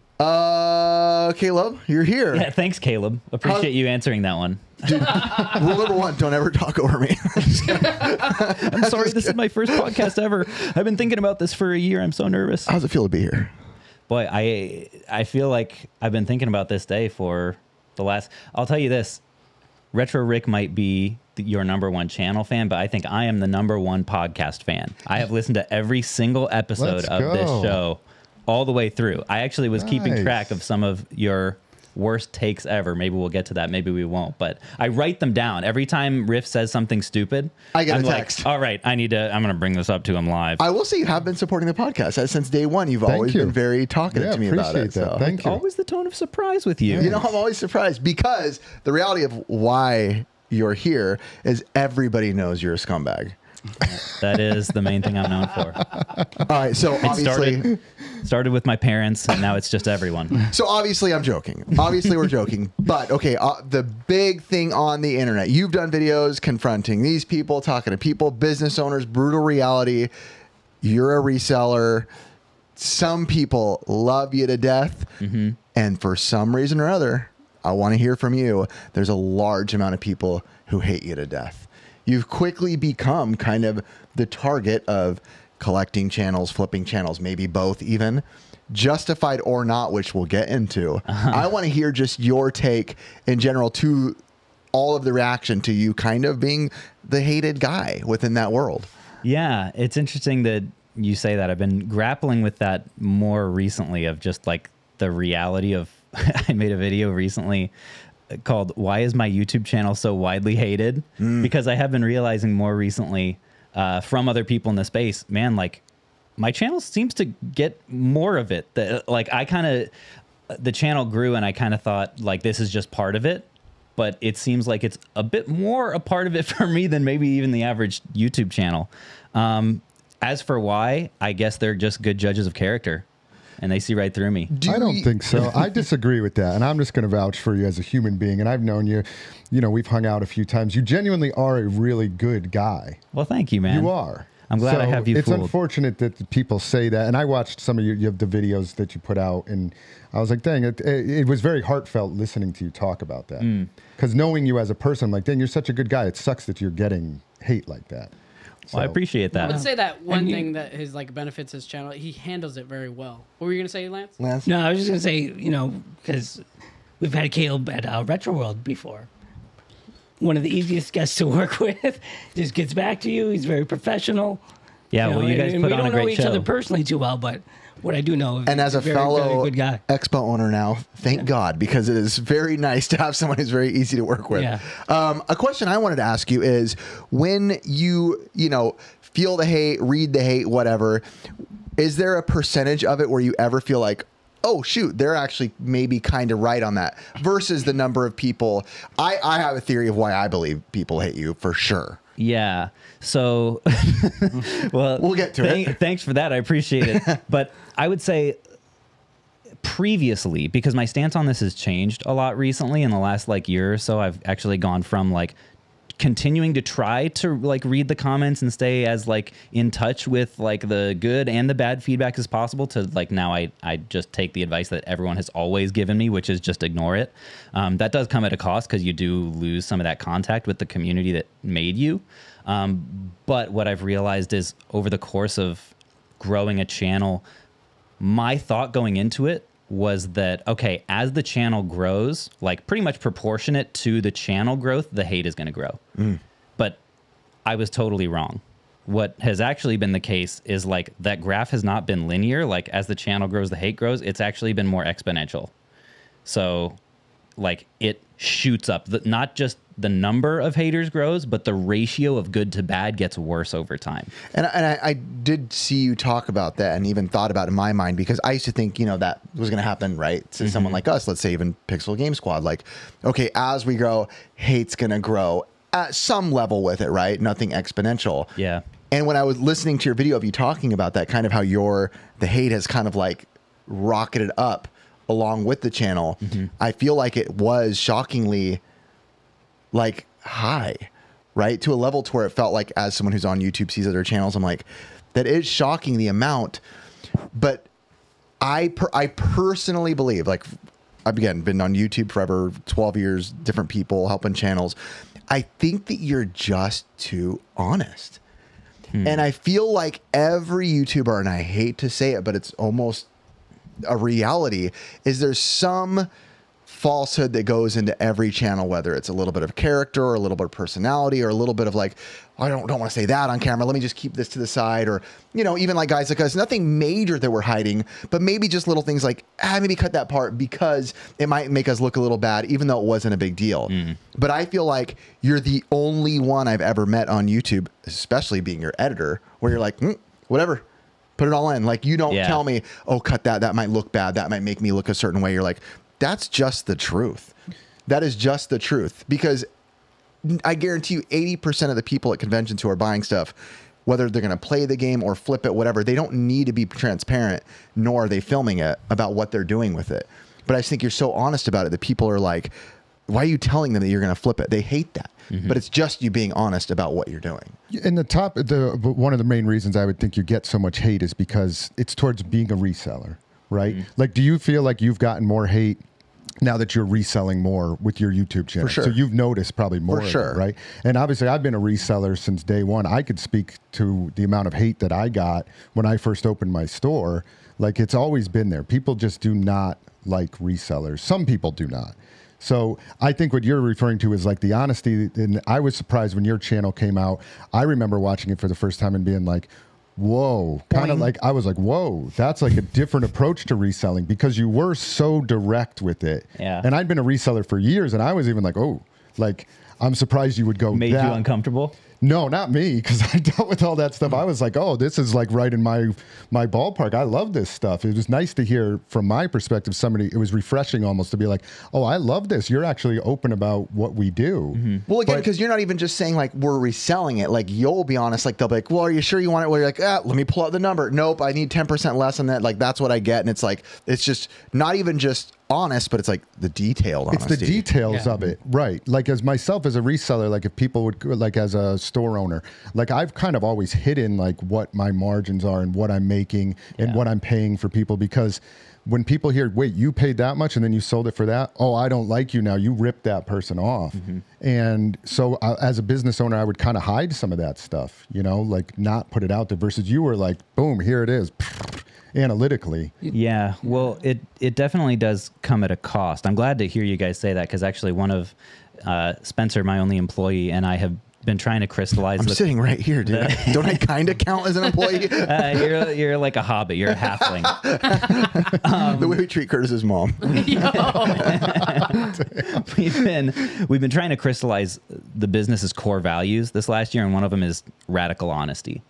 Uh, Caleb, you're here. Yeah, thanks, Caleb. Appreciate you answering that one. Rule number one: don't ever talk over me. I'm sorry, this is my first podcast ever. I've been thinking about this for a year. I'm so nervous. How's it feel to be here? Boy, I I feel like I've been thinking about this day for the last. I'll tell you this: Retro Rick might be your number one channel fan, but I think I am the number one podcast fan. I have listened to every single episode Let's of this show all the way through. I actually was keeping track of some of your worst takes ever. Maybe we'll get to that. Maybe we won't. But I write them down every time Riff says something stupid. I get a I'm like, text. All right, I need to. I'm going to bring this up to him live. I will say you have been supporting the podcast since day one. You've Thank always you. been very talkative Yeah, to me about it. appreciate that. So. Thank you. Always the tone of surprise with you. You know, I'm always surprised because the reality of why you're here is everybody knows you're a scumbag. That is the main thing I'm known for. All right, so It obviously, started started with my parents, and now it's just everyone. so obviously, I'm joking. Obviously, we're joking. But okay, uh, the big thing on the internet, you've done videos confronting these people, talking to people, business owners, brutal reality. You're a reseller. Some people love you to death, and for some reason or other, I want to hear from you. There's a large amount of people who hate you to death. You've quickly become kind of the target of collecting channels, flipping channels, maybe both even, justified or not, which we'll get into. Uh-huh. I want to hear just your take in general to all of the reaction to you kind of being the hated guy within that world. Yeah, it's interesting that you say that. I've been grappling with that more recently of just like the reality of I made a video recently called Why is my YouTube channel so widely hated? Because I have been realizing more recently uh, from other people in the space, man, like my channel seems to get more of it. That like I kind of the channel grew and I kind of thought like this is just part of it, but it seems like it's a bit more a part of it for me than maybe even the average YouTube channel. Um, as for why, I guess they're just good judges of character, and they see right through me. Do I don't you- think so. I disagree with that. And I'm just going to vouch for you as a human being. And I've known you, you know, we've hung out a few times. You genuinely are a really good guy. Well, thank you, man. You are. I'm glad I have you It's fooled. unfortunate that people say that. And I watched some of your, you have the videos that you put out, and I was like, dang, it, it, it was very heartfelt listening to you talk about that. Mm. Because knowing you as a person, I'm like, dang, you're such a good guy. It sucks that you're getting hate like that. Well, I So- appreciate I would that. say that one And you- thing that his like benefits his channel. He handles it very well. What were you gonna say, Lance? Lance? No, I was just gonna say, you know, because we've had Caleb at uh, Retro World before. One of the easiest guests to work with. Just gets back to you. He's very professional. Yeah, well, you and- guys and put we on don't a great know each show. other personally too well, but what I do know, And as a very, fellow very good guy. expo owner now, thank God, because it is very nice to have someone who's very easy to work with. Yeah. Um, a question I wanted to ask you is when you, you know, feel the hate, read the hate, whatever, is there a percentage of it where you ever feel like, oh shoot, they're actually maybe kind of right on that versus the number of people. I, I have a theory of why I believe people hate you for sure. Yeah. So, well, We'll get to thank- it. Thanks for that. I appreciate it. but I would say previously, because my stance on this has changed a lot recently in the last like year or so, I've actually gone from like continuing to try to like read the comments and stay as like in touch with like the good and the bad feedback as possible to like now I, I just take the advice that everyone has always given me which is just ignore it. Um, that does come at a cost because you do lose some of that contact with the community that made you. Um, but what i've realized is over the course of growing a channel my thought going into it was that okay as the channel grows like pretty much proportionate to the channel growth the hate is going to grow mm. but i was totally wrong. What has actually been the case is like that graph has not been linear. Like as the channel grows the hate grows it's actually been more exponential. So like it shoots up the, not just the number of haters grows but the ratio of good to bad gets worse over time And, and I, I did see you talk about that and even thought about it in my mind because I used to think, you know, that was going to happen, right? To mm-hmm. someone like us, let's say even Pixel Game Squad. Like, okay, as we grow, hate's going to grow at some level with it, right? Nothing exponential. yeah And when I was listening to your video of you talking about that, kind of how your, the hate has kind of like rocketed up along with the channel, mm-hmm. I feel like it was shockingly like high, right? To a level to where it felt like as someone who's on YouTube sees other channels, I'm like, that is shocking the amount. But I per- I personally believe like I've again been on YouTube forever, 12 years, different people helping channels. I think that you're just too honest. Hmm. And I feel like every YouTuber, and I hate to say it, but it's almost a reality, is there's some falsehood that goes into every channel, whether it's a little bit of character or a little bit of personality or a little bit of like, I don't don't want to say that on camera. Let me just keep this to the side. Or, you know, even like guys like us, nothing major that we're hiding, but maybe just little things like, ah, maybe cut that part because it might make us look a little bad, even though it wasn't a big deal. But I feel like you're the only one I've ever met on YouTube, especially being your editor, where you're like, "Mm, whatever, put it all in. Like you don't Yeah. tell me, oh, cut that. That might look bad. That might make me look a certain way. You're like, that's just the truth. That is just the truth because I guarantee you, eighty percent of the people at conventions who are buying stuff, whether they're going to play the game or flip it, whatever, they don't need to be transparent, nor are they filming it about what they're doing with it. But I just think you're so honest about it that people are like, why are you telling them that you're going to flip it? They hate that. Mm-hmm. But it's just you being honest about what you're doing. And the top, the one of the main reasons I would think you get so much hate is because it's towards being a reseller, right? Mm-hmm. Like, do you feel like you've gotten more hate now that you're reselling more with your YouTube channel? sure. So you've noticed probably more, of it, sure. right? And obviously, I've been a reseller since day one. I could speak to the amount of hate that I got when I first opened my store. Like, it's always been there. People just do not like resellers. Some people do not. So I think what you're referring to is like the honesty. And I was surprised when your channel came out. I remember watching it for the first time and being like, whoa, kind of like I was like, whoa, that's like a different approach to reselling because you were so direct with it. Yeah. And I'd been a reseller for years and I was even like, oh, like I'm surprised you would go Made that- you uncomfortable? No, not me, because I dealt with all that stuff. I was like, "Oh, this is like right in my my ballpark." I love this stuff. It was nice to hear from my perspective. Somebody, it was refreshing almost to be like, "Oh, I love this. You're actually open about what we do." Well, again, because you're not even just saying like we're reselling it. Like you'll be honest. Like they'll be like, "Well, are you sure you want it?" Well, you're like, "Ah, let me pull out the number." Nope, I need ten percent less than that. Like that's what I get, and it's like it's just not even just honest, but it's like the detailed It's honesty. the details Yeah. of it, right? Like as myself as a reseller, like if people would like as a store owner, like I've kind of always hidden like what my margins are and what I'm making and Yeah. what I'm paying for people because when people hear, wait, you paid that much and then you sold it for that, oh, I don't like you now. You ripped that person off, and so uh, as a business owner, I would kind of hide some of that stuff, you know, like not put it out there. Versus you were like, boom, here it is, analytically. Yeah, well, it it definitely does come at a cost. I'm glad to hear you guys say that because actually, one of uh, Spencer, my only employee, and I have been trying to crystallize. I'm the, sitting right here, dude. Don't I kind of count as an employee? uh, you're you're like a hobbit. You're a halfling. the way we treat Curtis's mom. we've been we've been trying to crystallize the business's core values this last year, and one of them is radical honesty.